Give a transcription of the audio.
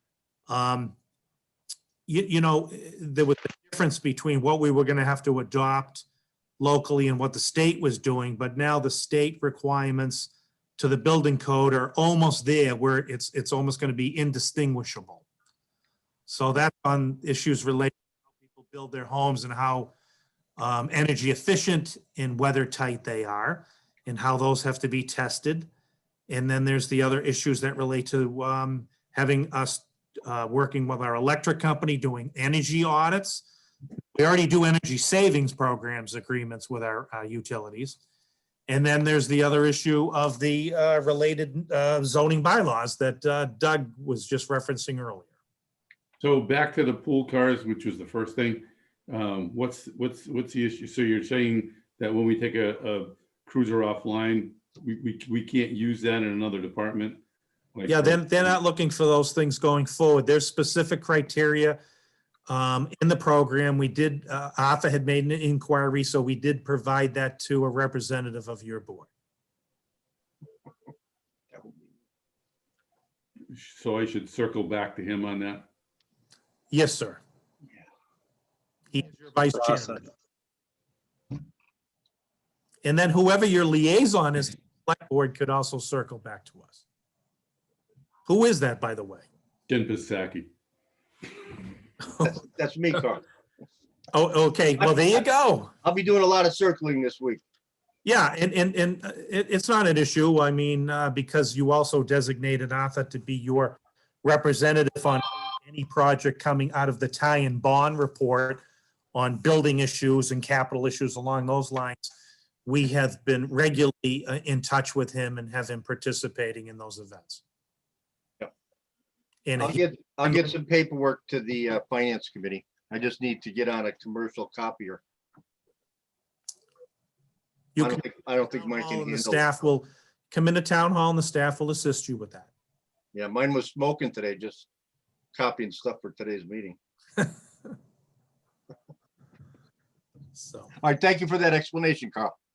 Um, You, you know, there was a difference between what we were going to have to adopt locally and what the state was doing, but now the state requirements to the building code are almost there where it's, it's almost going to be indistinguishable. So that's on issues related to how people build their homes and how um, energy efficient and weather tight they are and how those have to be tested. And then there's the other issues that relate to um, having us uh, working with our electric company, doing energy audits. We already do energy savings programs agreements with our uh, utilities. And then there's the other issue of the uh, related uh, zoning bylaws that uh, Doug was just referencing earlier. So back to the pool cars, which was the first thing. Um, what's, what's, what's the issue? So you're saying that when we take a, a cruiser offline, we, we, we can't use that in another department? Like- Yeah, then they're not looking for those things going forward. There's specific criteria um, in the program. We did, uh, Arthur had made an inquiry, so we did provide that to a representative of your board. So I should circle back to him on that. Yes, sir. He is your vice chairman. And then whoever your liaison is, to the select board could also circle back to us. Who is that, by the way? Jen Pisaki. That's, that's me, Carl. Oh, okay, well, there you go. I'll be doing a lot of circling this week. Yeah, and, and, and uh, it, it's not an issue. I mean, uh, because you also designated Arthur to be your representative on any project coming out of the tie and bond report on building issues and capital issues along those lines. We have been regularly uh, in touch with him and have him participating in those events. Yep. And I'll he- get, I'll get some paperwork to the uh, finance committee. I just need to get on a commercial copier. you I can, don't think, I don't think mine can the handle. staff will come into town hall and the staff will assist you with that. Yeah, mine was smoking today, just copying stuff for today's meeting. So, All right, thank you for that explanation, Carl.